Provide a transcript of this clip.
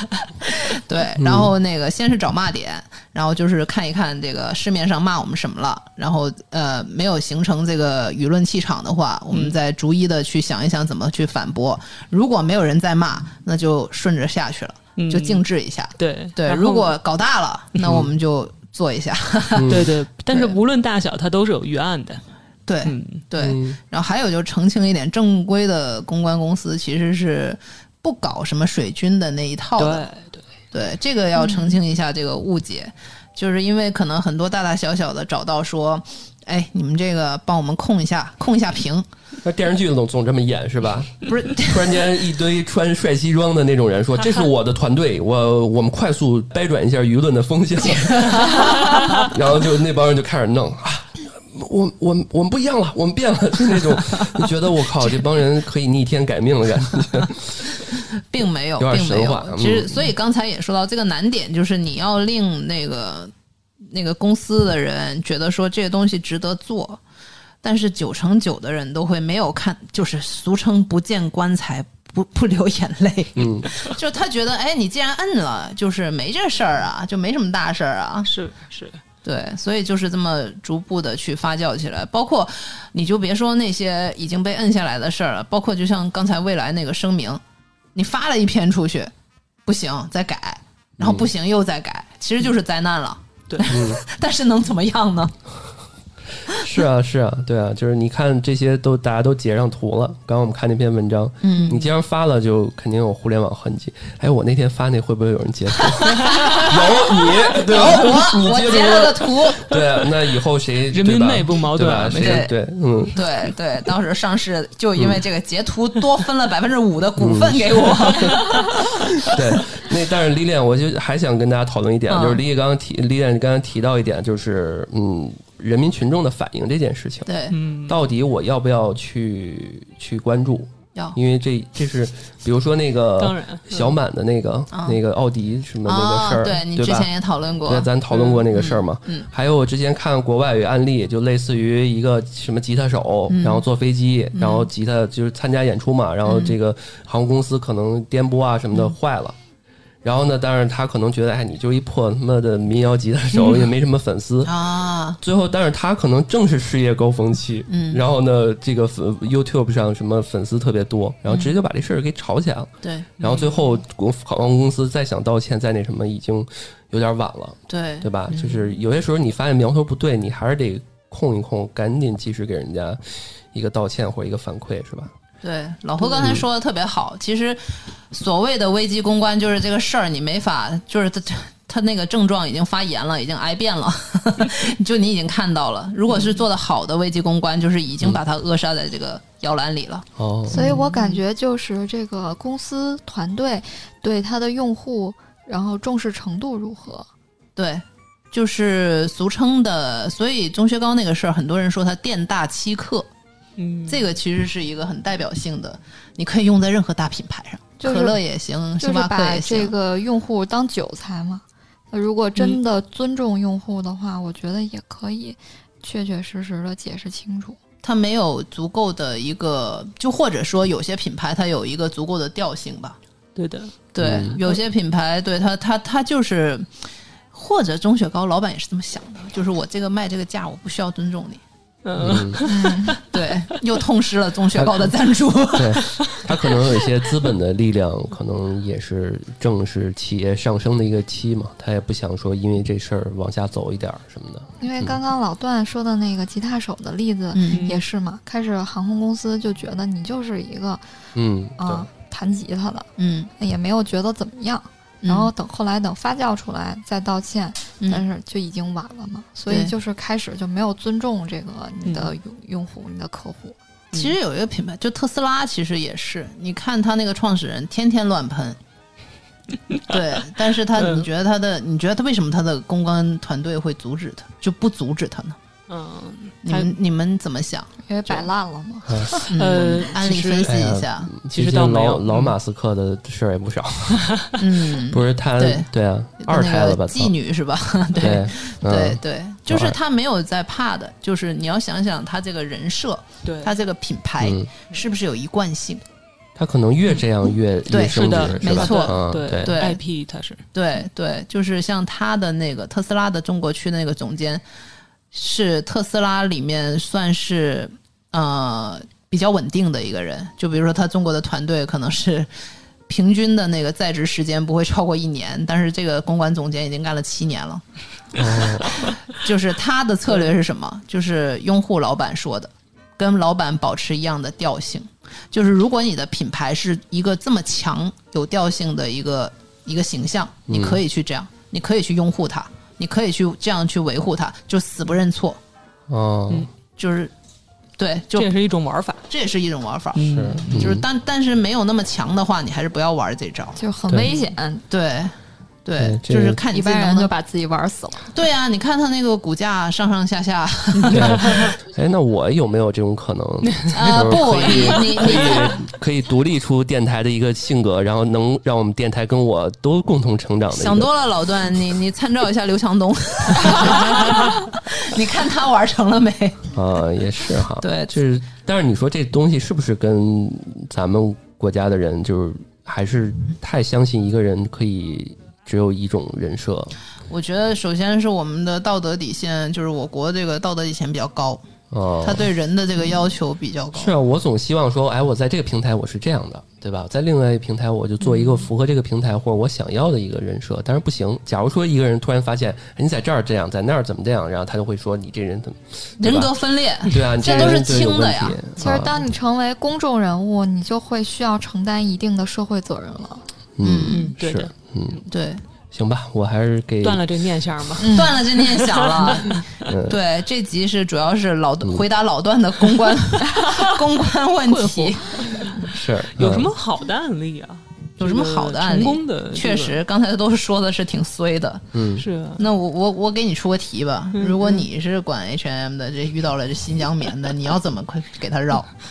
对，然后那个先是找骂点，然后就是看一看这个市面上骂我们什么了，然后呃没有形成这个舆论气场的话，我们再逐一的去想一想怎么去反驳。如果没有人在骂，那就顺着下去了，就静置一下。嗯对对，然后如果搞大了，那我们就做一下。对对，但是嗯对无论大小，它都是有预案的。对，嗯，对，嗯然后还有就是澄清一点，正规的公关公司其实是不搞什么水军的那一套的。对对，对，这个要澄清一下这个误解，就是因为可能很多大大小小的找到说，哎，你们这个帮我们控一下，控一下屏，那电视剧总总这么演是吧？不是突然间一堆穿帅西装的那种人说：“这是我的团队， 我我们快速 掰转一下舆论的风向。”然后就那帮人就开始弄啊，我我们我们不一样了，我们变了，就那种就觉得我靠，这帮人可以逆天改命的感觉。并没有，有点并没神话有。其实，嗯所以刚才也说到这个难点，就是你要令那个那个公司的人觉得说这个东西值得做，但是九成九的人都会没有看，就是俗称不见棺材。不 不流眼泪，嗯，就是他觉得，哎，你既然摁了，就是没这事儿啊，就没什么大事儿啊，是是，对，所以就是这么逐步的去发酵起来，包括你就别说那些已经被摁下来的事儿了，包括就像刚才未来那个声明，你发了一篇出去，不行再改，然后不行又再改，其实就是灾难了。对， 但是能怎么样呢？是啊，是啊，对啊，就是你看这些都大家都截上图了。刚刚我们看那篇文章，嗯，你既然发了，就肯定有互联网痕迹。哎，我那天发那会不会有人截图？有你，对吧？你我我截截图了个图， 对啊，那以后谁人民对吧内部矛盾啊对吧？没事谁对， 嗯，对对，当时上市就因为这个截图多分了百分之五的股份给我，嗯对，那但是李炼，我就还想跟大家讨论一点，嗯就是李刚刚提李炼刚刚提到一点，就是嗯，人民群众的反应这件事情， 对，嗯到底我要不要去去关注？要因为这这是比如说那哦个当然嗯哦小满的那个、那个奥迪什么那个啊事儿、，对你对之吧？前也讨论过对，，咱讨论过那个事儿嘛。嗯，还有我之前看国外有案例，就类似于一个什么吉他手，然后坐飞机，然后吉他就是参加演出嘛，然后这个航空公司可能颠簸啊什么的坏了。然后呢？当然，他可能觉得，哎，你就一破他妈的民谣吉他手， 也没什么粉丝。啊，最后，但是他可能正是事业高峰期，嗯，然后呢，这个粉 YouTube 上什么粉丝特别多，然后直接就把这事儿给炒起来了。对然后最后，国航空公司再想道歉，再那什么，已经有点晚了。对嗯对吧？就是有些时候你发现苗头不对，你还是得控一控，赶紧及时给人家一个道歉或者一个反馈，是吧？对，老胡刚才说的特别好。其实，所谓的危机公关，就是这个事儿你没法，就是他他那个症状已经发炎了，已经癌变了， 就你已经看到了。如果是做的好的危机公关，就是已经把它扼杀在这个摇篮里了。哦，所以我感觉就是这个公司团队对它的用户，然后重视程度如何？对，就是俗称的，所以钟薛高那个事儿，很多人说他店大欺客，嗯，这个其实是一个很代表性的，你可以用在任何大品牌上，就是可乐也行，星就是巴克把也这行。嗯个用户当韭菜嘛。那如果真的尊重用户的话，我觉得也可以确确实实的解释清楚。它没有足够的一个，就或者说有些品牌它有一个足够的调性吧。对的，对，有些品牌对它它它就是，或者钟雪糕老板也是这么想的，就是我这个卖这个价，我不需要尊重你。嗯，对，又痛失了钟雪糕的赞助。对，他可能有一些资本的力量，可能也是正是企业上升的一个期嘛，他也不想说因为这事儿往下走一点儿什么的。因为刚刚老段说的那个吉他手的例子嗯也是嘛，开始航空公司就觉得你就是一个嗯，啊、哦呃弹吉他的，嗯，也没有觉得怎么样。嗯然后等后来等发酵出来再道歉，嗯但是就已经晚了嘛，所以对嗯就是开始就没有尊重这个你的用用户、你的客户。其实有一个品牌，就特斯拉，其实也是，你看它那个创始人天天乱喷。对，但是他，嗯你觉得他的，你觉得他为什么他的公关团队会阻止他，就不阻止他呢？嗯，你们你们怎么想？因为摆烂了嘛。嗯呃案例其实分析哎呀一下，其实毕竟倒没啊老有老嗯马斯克的事儿 也不少，嗯， 不是他对对啊，二胎那了个吧？妓操女是吧？ 对对对嗯对，就是他没有在怕的，就是你要想想他这个人设，对，他这个品牌嗯，是不是有一贯性？他可能越这样越对越升是的值，没吧错嗯对对 IP 它是对对，就是像他的那个特斯拉的中国区的那个总监，是特斯拉里面算是呃比较稳定的一个人。就比如说他中国的团队可能是 平均的那个在职时间不会超过一年，但是这个公关总监已经干了七年了。就是他的策略是什么？就是拥护老板说的，跟老板保持一样的调性。就是如果你的品牌是一个这么强有调性的一个一个形象，嗯你可以去这样，你可以去拥护它，你可以去这样去维护它，就死不认错，哦，嗯就是对，就这也是一种玩法，这也是一种玩法。嗯是，嗯就是但但是没有那么强的话，你还是不要玩这招。就很对危险，对，对，哎这就个是看你一自己般能人不就能。把自己玩死了。对啊，你看它那个股价上上下下，对，哎，那我有没有这种可能？啊就是不，可以你你可以你可以独立出电台的一个性格，然后能让我们电台跟我都共同成长的一个。想多了，老段，你你参照一下刘强东， 你看他玩成了没？啊，也是哈。对就是，但是你说这东西是不是跟咱们国家的人就是还是太相信一个人可以只有一种人设？我觉得首先是我们的道德底线，就是我国这个道德底线比较高，哦、他对人的这个要求比较高。是啊，我总希望说，哎，我在这个平台我是这样的，对吧？在另外一个平台，我就做嗯一个符合这个平台或者我想要的一个人设。但是不行，假如说一个人突然发现，哎你在这儿这样，在那儿怎么这样，然后他就会说你这人怎么对吧人格分裂，对啊？你这人都是就有轻的问呀题。其实，啊当你成为公众人物，你就会需要承担一定的社会责任了。嗯，嗯，对是的，嗯， 对，行吧，我还是给断了这念想吧。断了这念想了。 嗯对，这集是主要是老回答老段的公 关公关问困题惑，是有什嗯么好的案例啊？有什么好的案例？成功的确实，刚才都说的是挺衰的。嗯是啊那我我我给你出个题吧，如果你是管 H&M 的，这遇到了这新疆棉的，你要怎么快给他绕？